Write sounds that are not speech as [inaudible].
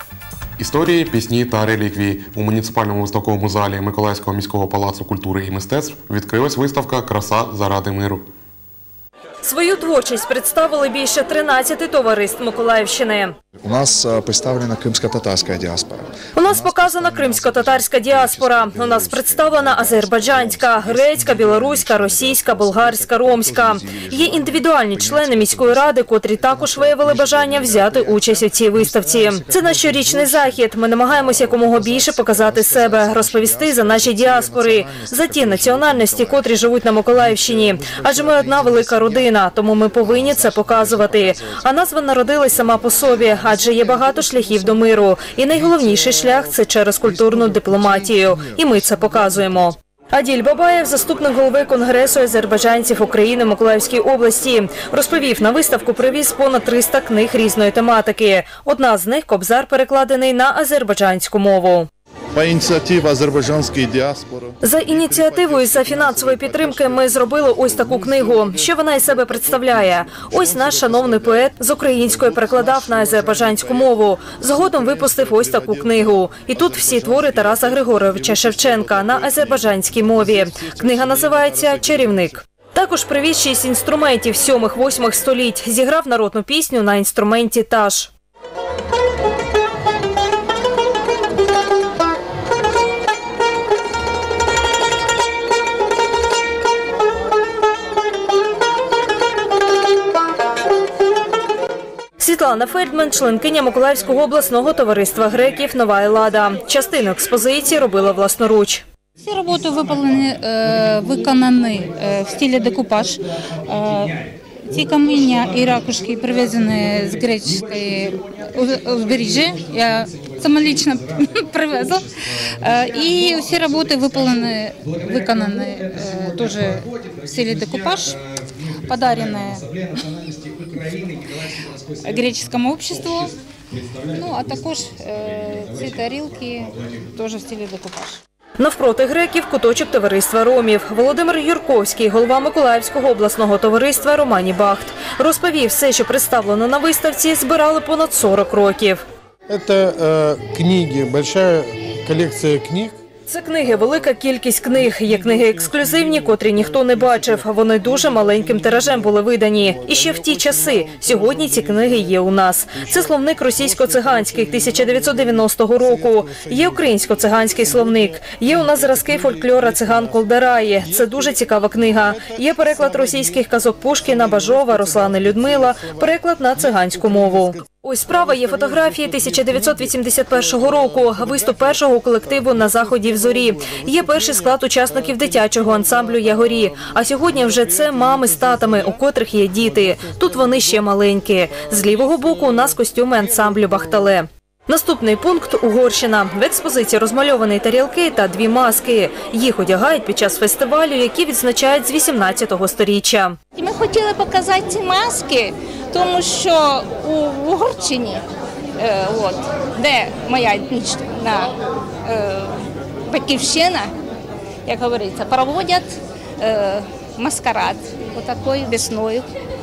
Історії, пісні та реліквії у муніципальному виставковому залі Миколаївського міського палацу культури і мистецтв відкрилась виставка Краса заради миру. Свою творчість представили більше 13 товариств Миколаївщини. У нас э, представлена крымско-татарская диаспора. У нас показана кримсько-татарська діаспора. У нас представлена азербайджанська, грецька, білоруська, російська, болгарська, ромська. Є індивідуальні члени міської ради, котрі також виявили бажання взяти участь у цій виставці. Це наш щорічний захід. Ми намагаємося якомога більше показати себе, розповісти за наші діаспори, за ті національності, котрі живуть на Миколаївщині. Адже ми одна велика родина, тому ми повинні це показувати. А назва народилась сама по собі, адже є багато шляхів до миру. І найголовніший шлях це через культурну дипломатію. І ми це показуємо. Аділь Бабаєв, заступник голови Конгресу азербайджанців України Миколаївській області, розповів, на виставку привіз понад 300 книг різної тематики. Одна з них кобзар перекладений на азербайджанську мову. По ініціативі азербайджанської діаспори За ініціативою за фінансової підтримки ми зробили ось таку книгу. Що вона із себе представляє? Ось наш шановний поет з української перекладав на азербайджанську мову. Згодом випустив ось таку книгу. І тут всі твори Тараса Григоровича Шевченка на азербайджанській мові. Книга називається Чарівник. Також привіз шість інструментів 7-8 століть. Зіграв народну пісню на інструменті таш. Світлана Фельдман, членкиня Миколаївського обласного товариства греків Нова Елада. Частину експозиції робила власноруч. Всі роботи випалені, е, виконані е, в стилі декупаж. Е, ці каміння і ракушки привезені з греческої уз- узбережжя. Я самолічно [laughs] привезла. Е, І всі роботи випалені, виконані е, теж в стилі декупаж. Подарені греческому обществу. Ну, а також е, ці тарілки теж в стилі декупаж. Навпроти греків куточок товариства ромів. Володимир Юрковський, голова Миколаївського обласного товариства Романі Бахт, розповів, все, що представлено на виставці, збирали понад 40 років. Это э, книги, большая коллекция книг. Це книги, велика кількість книг. Є книги ексклюзивні, котрі ніхто не бачив. Вони дуже маленьким тиражем були видані. І ще в ті часи. Сьогодні ці книги є у нас. Це словник російсько-циганський 1990 року. Є українсько-циганський словник. Є у нас зразки фольклора циган Колдараї. Це дуже цікава книга. Є переклад російських казок Пушкіна, Бажова, Руслани Людмила, переклад на циганську мову. Ось справа є фотографії 1981 року. Виступ першого колективу на заході в зорі. Є перший склад учасників дитячого ансамблю Ягорі. А сьогодні вже це мами з татами, у котрих є діти. Тут вони ще маленькі. З лівого боку у нас костюми ансамблю Бахтале. Наступний пункт Угорщина. В експозиції розмальовані тарілки та дві маски. Їх одягають під час фестивалю, який відзначають з 18-го сторіччя. Ми хотіли показати ці маски, тому що у Угорщині, е, от, де моя етнічна е, батьківщина, як говориться, проводять е, маскарад отакою весною,